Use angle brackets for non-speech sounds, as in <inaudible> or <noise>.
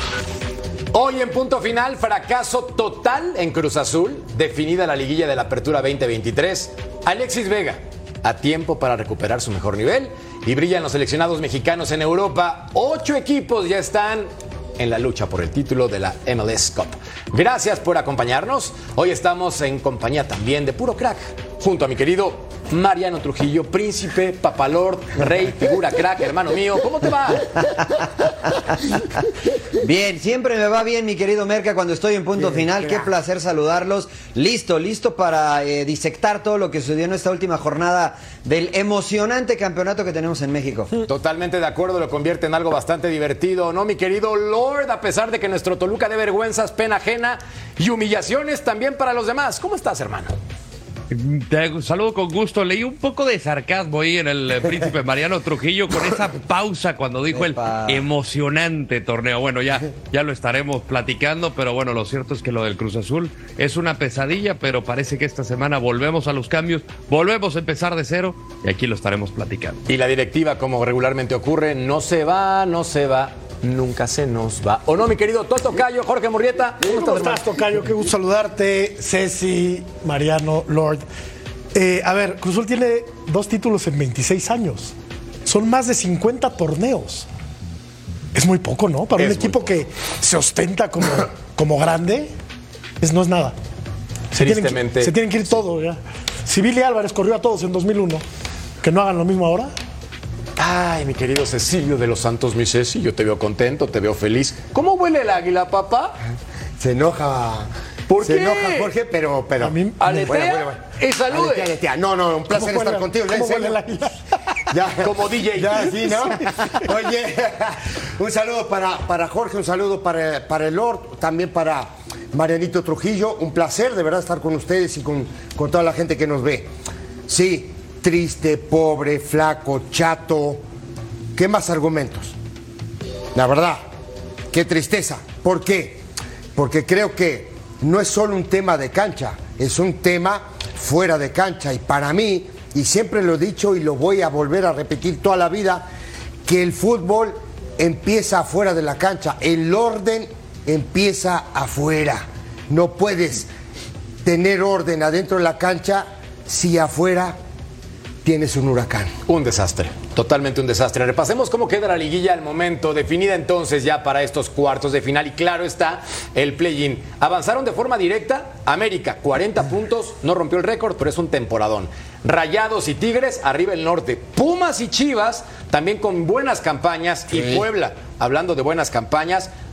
Hoy en punto final, fracaso total en Cruz Azul, definida la liguilla de la Apertura 2023. Alexis Vega, a tiempo para recuperar su mejor nivel y brillan los seleccionados mexicanos en Europa. Ocho equipos ya están en la lucha por el título de la MLS Cup. Gracias por acompañarnos. Hoy estamos en compañía también de Puro Crack, junto a mi querido Mariano Trujillo, príncipe, papalord, rey, figura crack, hermano mío. ¿Cómo te va? Bien, siempre me va bien, mi querido Merca, cuando estoy en punto final. Qué placer saludarlos. Listo, listo para eh, disectar todo lo que sucedió en esta última jornada del emocionante campeonato que tenemos en México. Totalmente de acuerdo, lo convierte en algo bastante divertido, ¿no, mi querido Lord? A pesar de que nuestro Toluca de vergüenzas, pena ajena y humillaciones también para los demás. ¿Cómo estás, hermano? Te saludo con gusto. Leí un poco de sarcasmo ahí en el eh, príncipe Mariano Trujillo con esa pausa cuando dijo el emocionante torneo. Bueno, ya, ya lo estaremos platicando, pero bueno, lo cierto es que lo del Cruz Azul es una pesadilla, pero parece que esta semana volvemos a los cambios, volvemos a empezar de cero y aquí lo estaremos platicando. Y la directiva, como regularmente ocurre, no se va, no se va nunca se nos va. ¿O no, mi querido Toto Cayo, Jorge Murrieta? ¿Cómo, ¿Cómo estás, Tocayo? Qué gusto saludarte, Ceci, Mariano, Lord. Eh, a ver, Cruzul tiene dos títulos en 26 años. Son más de 50 torneos. Es muy poco, ¿no? Para es un equipo que se ostenta como, como grande, es, no es nada. Se tienen, que, se tienen que ir todos ya. Si Billy Álvarez corrió a todos en 2001, que no hagan lo mismo ahora. Ay, mi querido Cecilio de los Santos, mi Ceci, yo te veo contento, te veo feliz. ¿Cómo huele el águila, papá? Se enoja. ¿Por se qué? enoja Jorge, pero, pero. A mí, aletea bueno, bueno, bueno. y salude. Aletea, aletea. No, no, un placer estar contigo. ¿Cómo huele el águila? <laughs> Como DJ. Ya, sí, ¿no? <laughs> Oye, <laughs> un saludo para, para Jorge, un saludo para, para el Lord, también para Marianito Trujillo. Un placer de verdad estar con ustedes y con, con toda la gente que nos ve. Sí, triste, pobre, flaco, chato. ¿Qué más argumentos? La verdad, qué tristeza. ¿Por qué? Porque creo que no es solo un tema de cancha, es un tema fuera de cancha. Y para mí, y siempre lo he dicho y lo voy a volver a repetir toda la vida, que el fútbol empieza afuera de la cancha, el orden empieza afuera. No puedes tener orden adentro de la cancha si afuera tienes un huracán. Un desastre, totalmente un desastre. Repasemos cómo queda la liguilla al momento, definida entonces ya para estos cuartos de final. Y claro está el play-in. Avanzaron de forma directa. América, 40 puntos, no rompió el récord, pero es un temporadón. Rayados y Tigres, arriba el norte. Pumas y Chivas, también con buenas campañas. Y Puebla, hablando de buenas campañas,